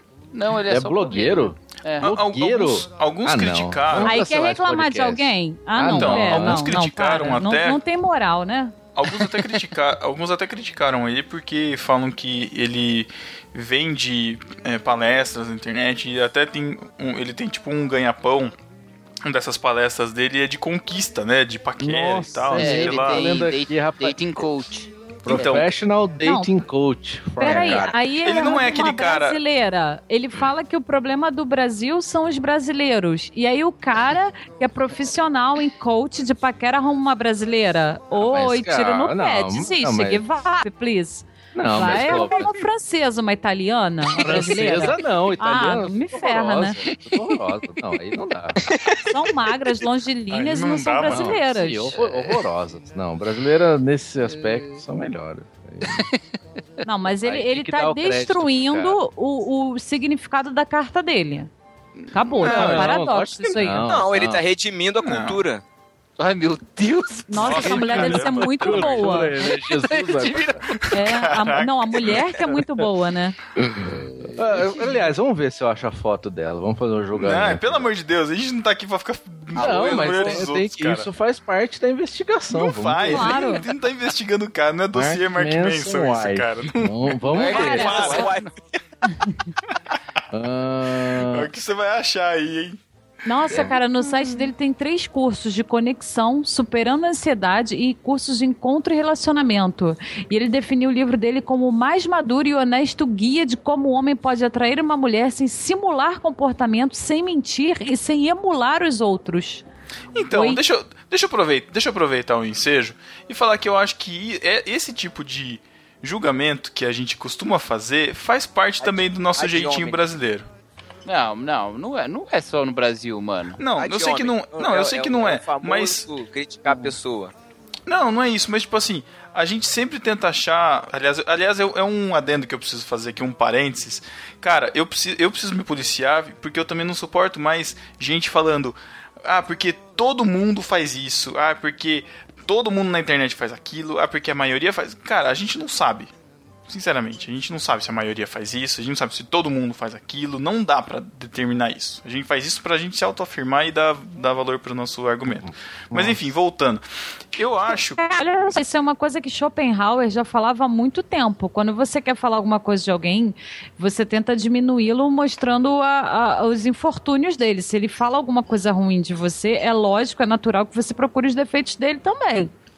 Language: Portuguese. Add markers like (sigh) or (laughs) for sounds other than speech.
Não, ele é, É só blogueiro? É. blogueiro? alguns, alguns Ah, não. criticaram. Aí quer reclamar de alguém? Ah, Ah, não. não. é, Alguns não, criticaram não, até- Não, não tem moral, né? Alguns até, criticar, (laughs) alguns até criticaram ele porque falam que ele vende é, palestras na internet e até tem um, ele tem tipo um ganha-pão dessas palestras dele é de conquista, né? De paquera Nossa, e tal, é, sei ele lá. tem dating coach. Então, Professional Dating Coach. Peraí, cara. aí ele, Ele não é aquele cara- brasileira. Ele fala que o problema do Brasil são os brasileiros. E aí o cara que é profissional em coach de paquera arruma uma brasileira. Oi, cara, tira no não, pé, não, desiste, mas- que vai, please. Não, Vai mas é pô, uma francesa, uma italiana, uma francesa não, italiana. Ah, me ferra, né? Horrorosa. Não, aí não dá. São magras, longilíneas e não não são dá, brasileiras. Sim, horror- horrorosas. Não, brasileira nesse aspecto são melhores. Não, mas ele, ele tá destruindo o, o significado da carta dele. Acabou, Não, é um não, paradoxo que isso aí. não. Não, ele não. tá redimindo a Não. cultura. Ai, meu Deus. Nossa, essa mulher deve ser muito boa. é né? (laughs) É, a- não, a mulher que é muito boa, né? Ah, Aliás, vamos ver se eu acho a foto dela. Vamos fazer um Não, julgamento. pelo amor de Deus, a gente não tá aqui pra ficar Não, mas tem- tem outros, que- isso faz parte da investigação. Não vamos faz. Claro. ele não tá investigando o cara, não é dossiê Mark Mark Manson Manson cara. Não, vamos É, ver. Cara, Ah, (laughs) É o que você vai achar aí, hein? Nossa, cara, no site dele tem três cursos de conexão, superando a ansiedade e cursos de encontro e relacionamento. E ele definiu o livro dele como o mais maduro e honesto guia de como o homem pode atrair uma mulher sem simular comportamento, sem mentir e sem emular os outros. Então, Oi? deixa eu, deixa, eu aproveitar, deixa eu aproveitar o ensejo e falar que eu acho que é esse tipo de julgamento que a gente costuma fazer faz parte também do nosso jeitinho brasileiro. Não, não, não é, não é só no Brasil, mano. Não, A eu sei que não, não, eu sei que não é, famoso mas criticar a pessoa. Não, não é isso, mas tipo assim, a gente sempre tenta achar. Aliás, aliás é, é um adendo que eu preciso fazer aqui, um parênteses. Cara, eu preciso, eu preciso me policiar, porque eu também não suporto mais gente falando. Ah, porque todo mundo faz isso. Ah, porque todo mundo na internet faz aquilo. Ah, porque a maioria faz. Cara, a gente não sabe. Sinceramente, a gente não sabe se a maioria faz isso, a gente não sabe se todo mundo faz aquilo, não dá pra determinar isso. A gente faz isso pra gente se autoafirmar e dar, dar valor pro nosso argumento. Mas enfim, voltando. Eu acho isso é uma coisa que Schopenhauer já falava há muito tempo. Quando você quer falar alguma coisa de alguém, você tenta diminuí-lo mostrando a- a- os infortúnios dele. Se ele fala alguma coisa ruim de você, é lógico, é natural que você procure os defeitos dele também.